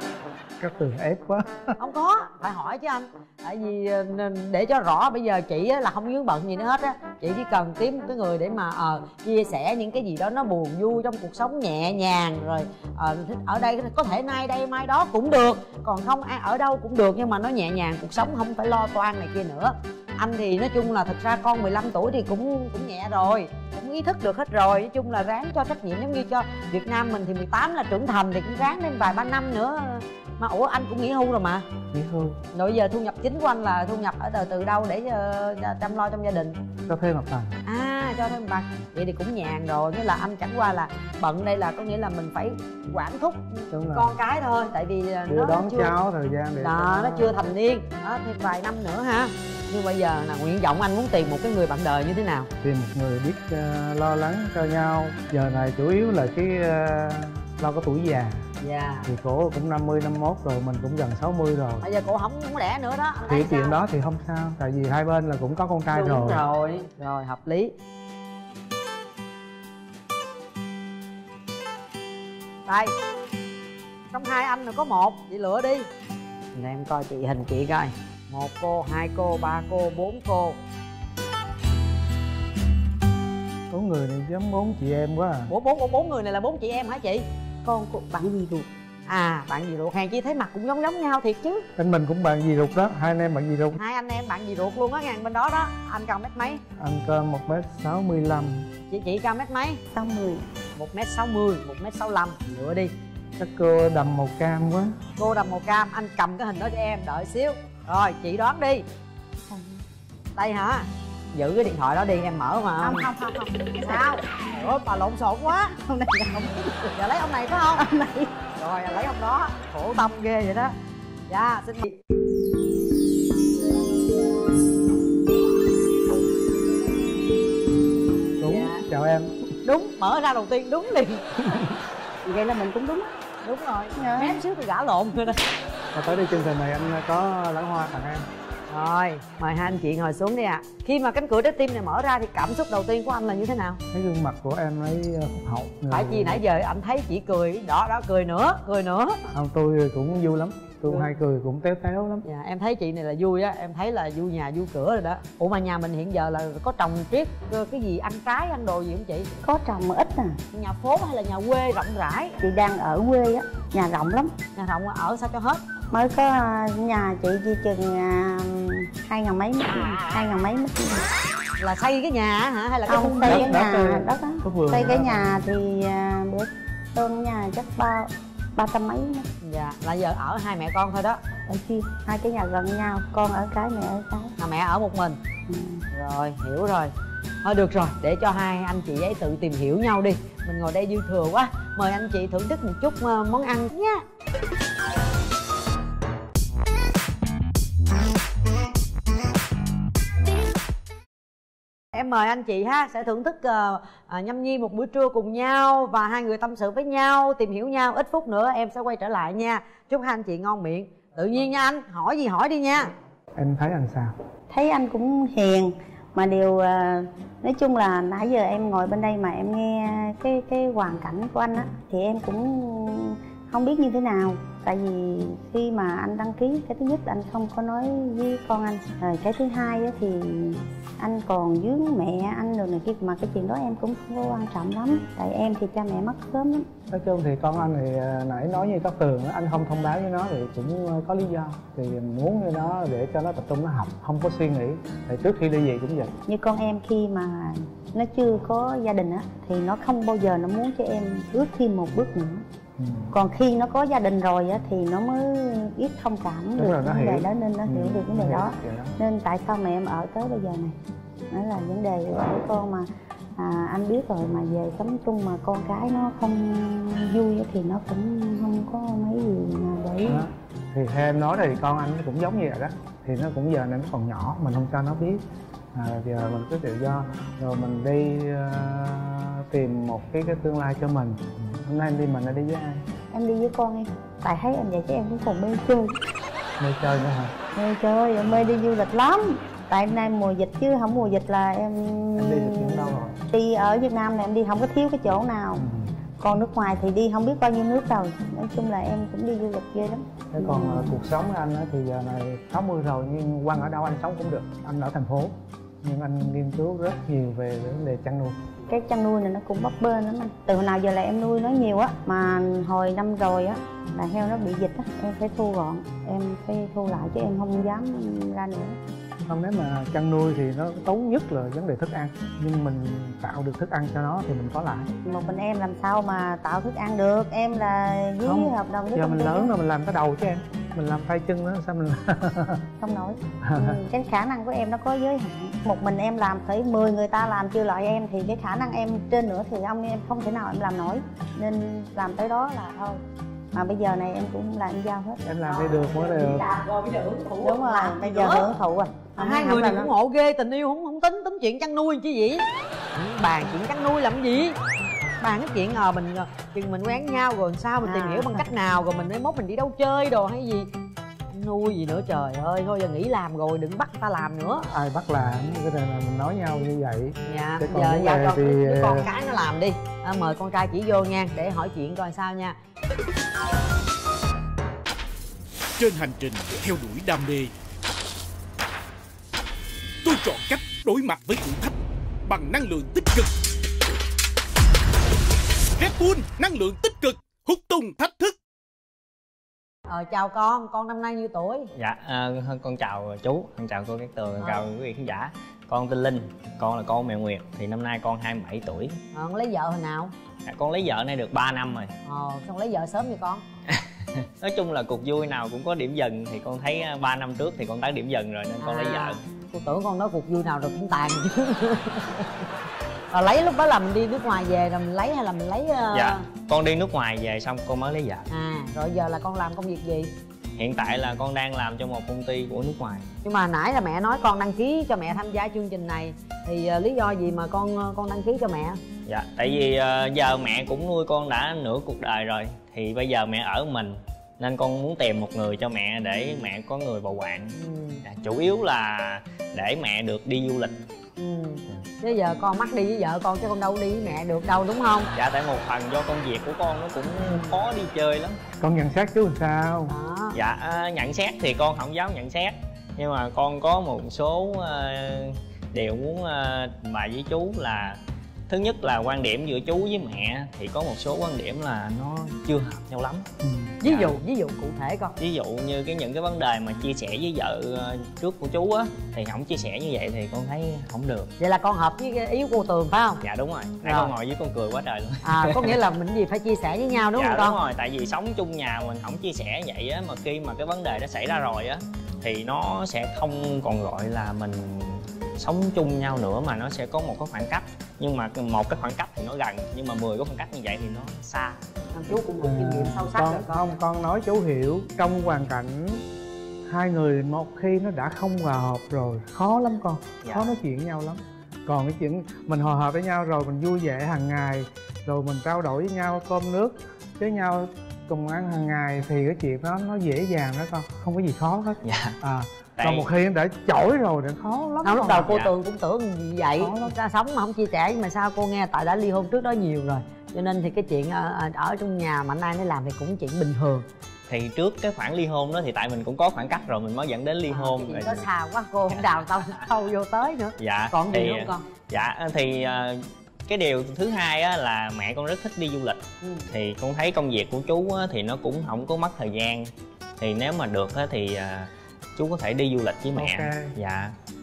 các tường ép quá. Không có phải hỏi chứ anh. Tại vì ờ, để cho rõ bây giờ chị là không vướng bận gì nữa hết á. Chị chỉ cần kiếm cái người để mà ờ chia sẻ những cái gì đó nó buồn vui trong cuộc sống nhẹ nhàng rồi uh, thích ở đây có thể nay đây mai đó cũng được. Còn không ai ở đâu cũng được nhưng mà nó nhẹ nhàng cuộc sống không phải lo toan này kia nữa. Anh thì nói chung là thật ra con 15 tuổi thì cũng cũng nhẹ rồi cũng ý thức được hết rồi. Nói chung là ráng cho trách nhiệm giống như cho Việt Nam mình thì 18 là trưởng thành thì cũng ráng thêm vài ba năm nữa mà ủa anh cũng nghỉ hưu rồi mà. Nghỉ hưu. Rồi giờ thu nhập chính của anh là thu nhập ở từ từ đâu để ờ, chăm lo trong gia đình? Cho thuê mặt bằng. À cho thêm bạc vậy thì cũng nhàn rồi. Nghĩa là anh chẳng qua là bận đây là có nghĩa là mình phải quản thúc đúng rồi. con cái thôi. Tại vì ờ, đưa nó đón chưa cháu thời gian để đó nó chưa thành niên. Đó thêm vài năm nữa ha. Nhưng bây giờ là nguyện vọng anh muốn tìm một cái người bạn đời như thế nào? Tìm một người biết ờ, lo lắng cho nhau. Giờ này chủ yếu là cái ờ, lo có tuổi già. Dạ. Thì cổ cũng 50 51 rồi mình cũng gần 60 rồi. Bây giờ cô không muốn đẻ nữa đó thì chuyện sao? đó thì không sao tại vì hai bên là cũng có con trai đúng rồi. rồi rồi hợp lý. Đây trong hai anh là có một chị lựa đi. Để em coi chị hình chị coi. Một cô hai cô ba cô bốn cô. Có người này giống bốn chị em quá à. bốn bốn bốn bốn người này là bốn chị em hả chị con của bạn gì ruột? À bạn gì ruột? Hàng chi thấy mặt cũng giống giống nhau thiệt chứ. Anh mình cũng bạn gì ruột đó hai anh em bạn gì ruột? Hai anh em bạn gì ruột luôn á ngàn bên đó đó. Anh cao mét mấy? Anh cơ một mét sáu mươi lăm. Chị chị cao mét mấy? 60 một mét sáu mươi một mét sáu lăm. Lựa đi. Chắc cô đầm màu cam quá. Cô đầm màu cam anh cầm cái hình đó cho em đợi xíu. Rồi chị đoán đi. Đây hả giữ cái điện thoại đó đi em mở mà. Không không không không. Sao? Ủa bà lộn xộn quá. Hôm nay là không giờ lấy ông này phải không? Hôm nay rồi lấy ông đó. Khổ tâm ghê vậy đó. Dạ xin mời đúng. Dạ. chào em. Đúng mở ra đầu tiên đúng liền. Vậy là mình cũng đúng đúng rồi. Dạ. mém xíu thì gã lộn. Rồi đó và tới đây chương trình này anh có lãng hoa tặng em rồi mời hai anh chị ngồi xuống đi ạ. Khi mà cánh cửa trái tim này mở ra thì cảm xúc đầu tiên của anh là như thế nào? Thấy gương mặt của em ấy phúc hậu phải chi nãy giờ anh thấy chị cười đó đó cười nữa cười nữa. Không tôi cũng vui lắm. Tôi Ừ. hay cười cũng téo téo lắm. Dạ em thấy chị này là vui á em thấy là vui nhà vui cửa rồi đó. Ủa mà nhà mình hiện giờ là có trồng triết ờ, cái gì ăn trái ăn đồ gì không chị? Có trồng mà ít à. Nhà phố hay là nhà quê rộng rãi? Chị đang ở quê á nhà rộng lắm. Nhà rộng ở sao cho hết? Mới có à, nhà chị chỉ chừng à, hai ngàn mấy mét hai ngàn mấy mét là xây cái nhà á hả? Hay là cái không xây cái đất nhà đất á. xây cái nhà thì à, bữa sơn nhà chắc ba ba trăm mấy nữa. dạ là giờ ở hai mẹ con thôi đó. Ở hai cái nhà gần nhau con ở cái mẹ ở cái. Mà mẹ ở một mình. Ừ. rồi hiểu rồi. Thôi được rồi để cho hai anh chị ấy tự tìm hiểu nhau đi. Mình ngồi đây dư thừa quá. Mời anh chị thưởng thức một chút ờ, món ăn nha mời anh chị ha sẽ thưởng thức ờ, à, nhâm nhi một bữa trưa cùng nhau và hai người tâm sự với nhau tìm hiểu nhau. Ít phút nữa em sẽ quay trở lại nha. Chúc hai anh chị ngon miệng. Tự nhiên nha anh hỏi gì hỏi đi nha. Em thấy anh sao? Thấy anh cũng hiền mà điều à, nói chung là nãy giờ em ngồi bên đây mà em nghe cái cái hoàn cảnh của anh á thì em cũng không biết như thế nào tại vì khi mà anh đăng ký cái thứ nhất anh không có nói với con anh. Rồi cái thứ hai thì anh còn dướng mẹ anh rồi này kia mà cái chuyện đó em cũng không có quan trọng lắm. Tại em thì cha mẹ mất sớm lắm. Nói chung thì con anh thì à, nãy nói như các tường anh không thông báo với nó thì cũng à, có lý do. Thì muốn cho nó để cho nó tập trung nó học không có suy nghĩ. Thì trước khi đi về cũng vậy. Như con em khi mà nó chưa có gia đình á thì nó không bao giờ nó muốn cho em bước thêm một bước nữa ừ. còn khi nó có gia đình rồi á thì nó mới biết thông cảm Đúng được nó vấn đề hiểu. đó nên nó Ừ, hiểu được vấn đề nó đó. nên tại sao mà em ở tới bây giờ này? Đó là vấn đề của con mà à, anh biết rồi mà về sống chung mà con cái nó không vui thì nó cũng không có mấy gì mà để đó. thì theo em nói thì con anh cũng giống như vậy đó. Thì nó cũng giờ này nó còn nhỏ mình không cho nó biết. À, giờ mình cứ tự do. Rồi mình đi à, tìm một cái cái tương lai cho mình hôm nay em đi mình là đi với ai? Em đi với con em. Tại thấy em vậy chứ em cũng còn mê chơi. Mê chơi nữa hả? Mê chơi em mê đi du lịch lắm. Tại nay mùa dịch chứ không mùa dịch là em em đi được những đâu rồi? đi ở Việt Nam này em đi không có thiếu cái chỗ nào. Ừ. còn nước ngoài thì đi không biết bao nhiêu nước rồi. Nói chung là em cũng đi du lịch ghê lắm. Thế còn à, cuộc sống của anh á, thì giờ này 60 rồi nhưng quăng ở đâu anh sống cũng được. Anh ở thành phố nhưng anh nghiên cứu rất nhiều về vấn đề chăn nuôi. Cái chăn nuôi này nó cũng bấp bênh lắm anh. Từ hồi nào giờ là em nuôi nó nhiều á, mà hồi năm rồi á, là heo nó bị dịch á, em phải thu gọn, em phải thu lại chứ em không dám ra nữa không nếu mà chăn nuôi thì nó tốn nhất là vấn đề thức ăn. Nhưng mình tạo được thức ăn cho nó thì mình có lại. Một mình em làm sao mà tạo thức ăn được? Em là dưới Không, hợp đồng với giờ mình lớn rồi mình làm cái đầu chứ em. Mình làm tay chân nữa sao mình không nổi ừ, cái khả năng của em nó có giới hạn. Một mình em làm phải 10 người ta làm chưa lại em thì cái khả năng em trên nữa thì ông em không thể nào em làm nổi. Nên làm tới đó là thôi mà bây giờ này em cũng là em giao hết. Em làm đi được mới được. Rồi bây giờ hưởng thụ đúng rồi bây giờ hưởng thụ rồi. À, hai người này ủng hộ ghê tình yêu không không tính tính chuyện chăn nuôi chứ gì bàn chuyện chăn nuôi làm gì? Bàn cái chuyện ờ mình ờ, chừng mình quen nhau rồi sao mình tìm À. hiểu bằng cách nào rồi mình mới mốt mình đi đâu chơi đồ hay gì? Nuôi gì nữa trời ơi thôi giờ nghỉ làm rồi đừng bắt ta làm nữa. Ai bắt làm? Cái này là mình nói nhau như vậy. Dạ còn giờ giao cho thì, đứa con ờ, cái nó làm đi. À, mời con trai chỉ vô nha để hỏi chuyện coi sao nha Trên hành trình theo đuổi đam mê Tôi chọn cách đối mặt với thử thách bằng năng lượng tích cực. Red Bull năng lượng tích cực hút tung thách thức. Ờ chào con con năm nay nhiêu tuổi? Dạ, à, con chào chú, con chào cô Cát Tường, con Ờ. chào quý vị khán giả. Con tên Linh, con là con mẹ Nguyệt, thì năm nay con 27 tuổi. Ờ, con lấy vợ hồi nào? Dạ, Con lấy vợ nay được 3 năm rồi. Ờ con lấy vợ sớm vậy con Nói chung là cuộc vui nào cũng có điểm dần Thì con thấy 3 năm trước thì con tới điểm dần rồi nên con lấy vợ. À, tôi tưởng con nói cuộc vui nào rồi cũng tàn. Chứ rồi lấy lúc đó là mình đi nước ngoài về rồi mình lấy hay là mình lấy ờ, Dạ, con đi nước ngoài về xong con mới lấy vợ. À rồi giờ là con làm công việc gì? Hiện tại là con đang làm cho một công ty của nước ngoài. Nhưng mà nãy là mẹ nói con đăng ký cho mẹ tham gia chương trình này thì ờ, lý do gì mà con ờ, con đăng ký cho mẹ? Dạ, tại vì ờ, giờ mẹ cũng nuôi con đã nửa cuộc đời rồi Thì bây giờ mẹ ở mình Nên con muốn tìm một người cho mẹ để mẹ có người bầu bạn ừ. dạ, Chủ yếu là để mẹ được đi du lịch. Ừ. chứ giờ con mắc đi với vợ con chứ con đâu đi với mẹ được đâu đúng không? Dạ tại một phần do công việc của con nó cũng khó đi chơi lắm. Con nhận xét chú làm sao? Đó. Dạ à, nhận xét thì con không dám nhận xét. Nhưng mà con có một số à, điều muốn à, bài với chú là thứ nhất là quan điểm giữa chú với mẹ thì có một số quan điểm là nó chưa hợp nhau lắm. Ví Dạ. dụ ví dụ cụ thể con ví dụ như cái những cái vấn đề mà chia sẻ với vợ ờ, trước của chú á thì không chia sẻ như vậy thì con thấy không được. Vậy là con hợp với cái ý của cô tường phải không? Dạ đúng rồi. Nãy con ngồi với con cười quá trời luôn. À có nghĩa là mình gì phải chia sẻ với nhau đúng dạ không đúng con? rồi. Tại vì sống chung nhà mình không chia sẻ vậy á mà khi mà cái vấn đề đó xảy ra rồi á thì nó sẽ không còn gọi là mình sống chung nhau nữa mà nó sẽ có một cái khoảng cách. Nhưng mà một cái khoảng cách thì nó gần nhưng mà 10 cái khoảng cách như vậy thì nó xa. Thằng chú cũng có kinh nghiệm sâu sắc con rồi con không con nói chú hiểu. Trong hoàn cảnh hai người một khi nó đã không hòa hợp rồi khó lắm con. Dạ. khó nói chuyện với nhau lắm. Còn cái chuyện mình hòa hợp với nhau rồi mình vui vẻ hàng ngày rồi mình trao đổi với nhau cơm nước với nhau cùng ăn hàng ngày thì cái chuyện đó nó dễ dàng đó con. Không có gì khó hết. Dạ. À còn một khi nó đã chổi rồi thì khó lắm Đâu, lúc đầu à. cô Dạ. tường cũng tưởng như vậy ra sống mà không chia sẻ nhưng mà sao cô nghe? Tại đã ly hôn trước đó nhiều rồi. Cho nên thì cái chuyện ờ, ở trong nhà mạnh ai nấy làm thì cũng chuyện bình thường. Thì trước cái khoản ly hôn đó thì tại mình cũng có khoảng cách rồi mình mới dẫn đến ly hôn. Cái rồi đó xa quá cô không đào tao sâu vô tới nữa. Dạ còn gì thì nữa không con? dạ thì ờ, cái điều thứ hai á là mẹ con rất thích đi du lịch. Ừ. thì con thấy công việc của chú á, thì nó cũng không có mất thời gian. Thì nếu mà được á, thì à, chú có thể đi du lịch với mẹ. Ok. dạ.